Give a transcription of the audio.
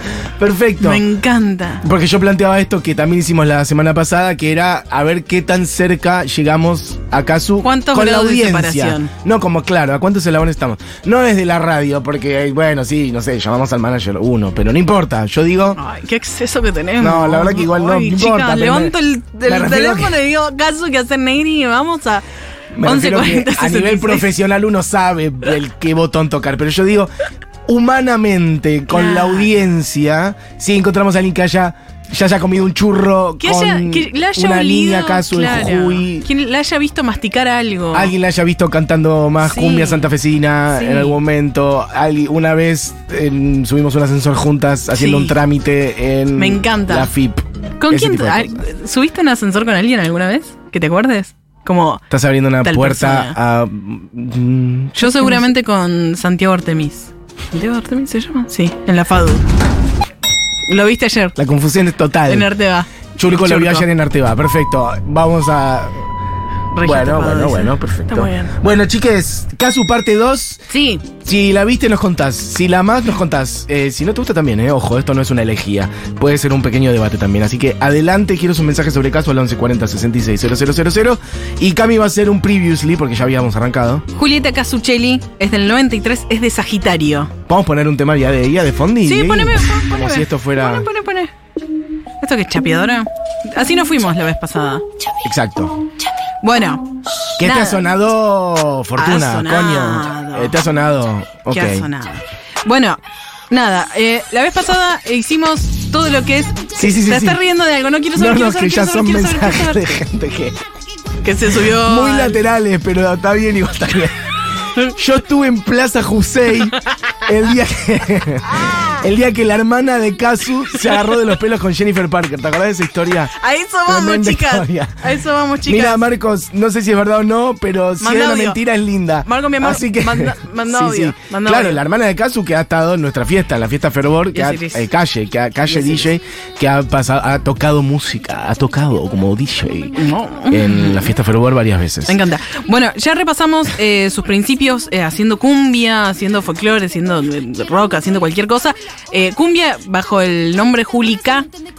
Perfecto. Me encanta. Porque yo planteaba esto que también hicimos la semana pasada, que era a ver qué tan cerca llegamos a Casu ¿Cuántos con la grados de audiencia. separación? No, como claro, ¿a cuántos eslabones estamos? No desde la radio, porque eh, bueno, sí, no sé, llamamos al manager uno, pero no importa. Yo digo, Ay, qué exceso que tenemos. No, la verdad que igual no Ay, importa, chicas, pero me- levanto el, me el refiero a que- teléfono y digo, caso que hace Neyri y vamos a me refiero que 11.40. a nivel profesional uno sabe el qué botón tocar, pero yo digo, humanamente, con la Claro. audiencia, si encontramos a alguien que haya, ya haya comido un churro, Que, con haya, que la haya una olido, niña Casu claro. en Jujuy, Quien la haya visto masticar algo. Alguien la haya visto cantando más Sí. cumbia santafesina Sí. en algún momento. Alguien- una vez en- subimos un ascensor juntas haciendo Sí. un trámite en Me encanta. la FIP. ¿Con Ese quién? tipo de ah, cosas. ¿Subiste un ascensor con alguien alguna vez? ¿Que te acuerdes? Como Estás abriendo una Tal puerta persona. a. mm, yo seguramente con Santiago Ortemis. ¿Santiago Ortemis se llama? Sí, en la FADU. Lo viste ayer, La confusión es total. en Arteba. Churco lo vio Churco. ayer en Arteba. Perfecto. Vamos a. Registro bueno, FADU, bueno, dice. bueno, perfecto. Está muy bien. Bueno, chiques, Casu parte 2. Sí, Si la viste, nos contás. Si la más, nos contás. Eh, si no te gusta también, eh. Ojo, esto no es una elegía. Puede ser un pequeño debate también. Así que adelante, quiero su mensaje sobre caso al 1140 000 Y Cami va a hacer un previously, porque ya habíamos arrancado. Julieta Casuccelli es del 93, es de Sagitario. Vamos a poner un tema ya de ella, de Fondi. Sí, Diego? poneme, pon- poneme. Como si esto fuera. Poné, poné, poné. ¿Esto qué es chapeadora? Así no fuimos la vez pasada. Exacto. Bueno, ¿Qué te Nada. ha sonado, Fortuna? Ha sonado. Coño. Eh, te ha sonado. Ok. ¿qué ha sonado? Bueno, nada, eh, la vez pasada hicimos todo lo que es. Sí, sí, sí, Te sí. estás riendo de algo, no quiero No, saber, no, quiero que saber, ya quiero son saber, quiero saber, quiero mensajes de saber. gente que. Que se subió. Muy al- laterales, pero está bien igual está bien. Yo estuve en Plaza Jusei el día que, el día que la hermana de Casu se agarró de los pelos con Jennifer Parker. ¿Te acordás de esa historia? A eso vamos, Tremenda chicas. historia. A eso vamos, chicas. Mira, Marcos, no sé si es verdad o no, pero si Manda es una audio. mentira es linda. Marco, mi amor, Así que, manda- manda audio, manda claro, audio. la hermana de Casu que ha estado en nuestra fiesta, en la fiesta Fervor, que Yes, ha, it is. eh, calle, que ha, calle Yes, it DJ, que ha pasado, ha tocado música, ha tocado como DJ No. en la fiesta Fervor varias veces. Me encanta. Bueno, ya repasamos eh, sus principios eh, haciendo cumbia, haciendo folclore, haciendo eh, rock, haciendo cualquier cosa. Eh, cumbia bajo el nombre Julica.